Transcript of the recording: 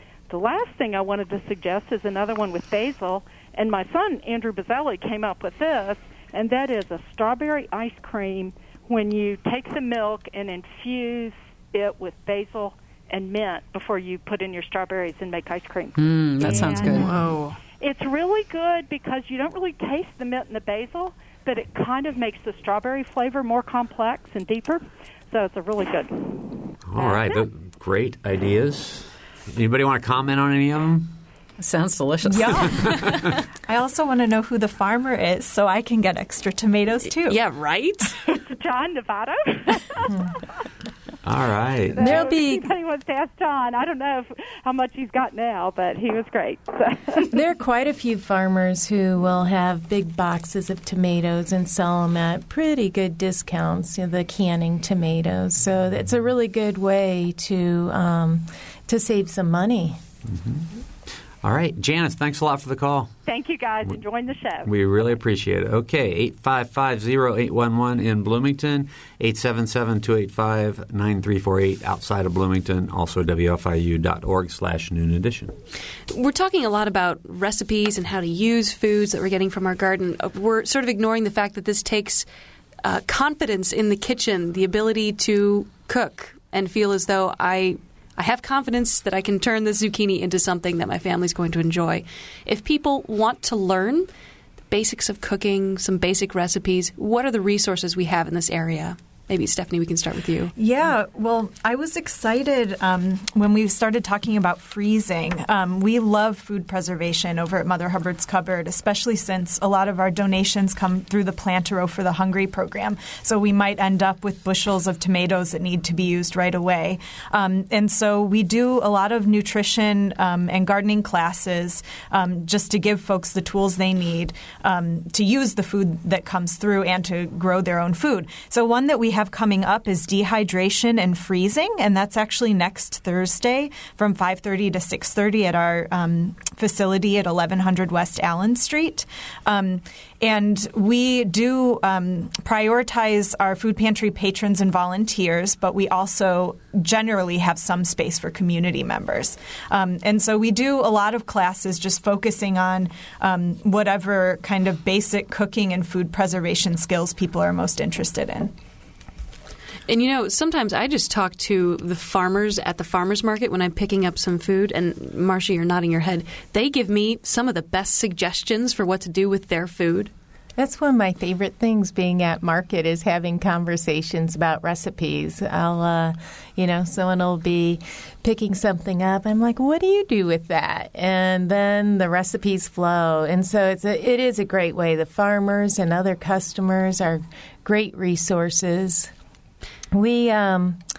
The last thing I wanted to suggest is another one with basil, and my son Andrew Bazzelli came up with this, and that is a strawberry ice cream when you take the milk and infuse it with basil and mint before you put in your strawberries and make ice cream. Mm, that sounds good. Whoa. It's really good because you don't really taste the mint and the basil, but it kind of makes the strawberry flavor more complex and deeper. So it's a really good. All right. th- great ideas. Anybody want to comment on any of them? Sounds delicious. Yeah. I also want to know who the farmer is so I can get extra tomatoes too. Yeah, right? John Nevada. All right. So There'll be- If anybody wants to ask John, I don't know if, how much he's got now, but he was great. There are quite a few farmers who will have big boxes of tomatoes and sell them at pretty good discounts, you know, the canning tomatoes. So it's a really good way to um, to save some money. All right. Janice, thanks a lot for the call. Thank you guys. Enjoying the show. We really appreciate it. Okay, 855-0811 in Bloomington, 877-285-9348 outside of Bloomington, also wfiu.org slash noon edition. We're talking a lot about recipes and how to use foods that we're getting from our garden. Uh, We're sort of ignoring the fact that this takes uh, confidence in the kitchen, the ability to cook and feel as though I. I have confidence that I can turn the zucchini into something that my family's going to enjoy. If people want to learn the basics of cooking, some basic recipes, what are the resources we have in this area? Maybe Stephanie, we can start with you. Yeah, well, I was excited um, when we started talking about freezing. Um, we love food preservation over at Mother Hubbard's Cupboard, especially since a lot of our donations come through the Plant a Row for the Hungry program. So we might end up with bushels of tomatoes that need to be used right away. Um, and so we do a lot of nutrition um, and gardening classes um, just to give folks the tools they need um, to use the food that comes through and to grow their own food. So one that we have coming up is dehydration and freezing, and that's actually next Thursday from 5:30 to 6:30 at our um, facility at 1100 West Allen Street. Um, and we do um, prioritize our food pantry patrons and volunteers, but we also generally have some space for community members. Um, and so we do a lot of classes just focusing on um, whatever kind of basic cooking and food preservation skills people are most interested in. And you know, sometimes I just talk to the farmers at the farmers market when I'm picking up some food. And Marcia, you're nodding your head. They give me some of the best suggestions for what to do with their food. That's one of my favorite things being at market is having conversations about recipes. I'll, uh, you know, someone will be picking something up. I'm like, what do you do with that? And then the recipes flow. And so it's a, it is a great way. The farmers and other customers are great resources. We, um,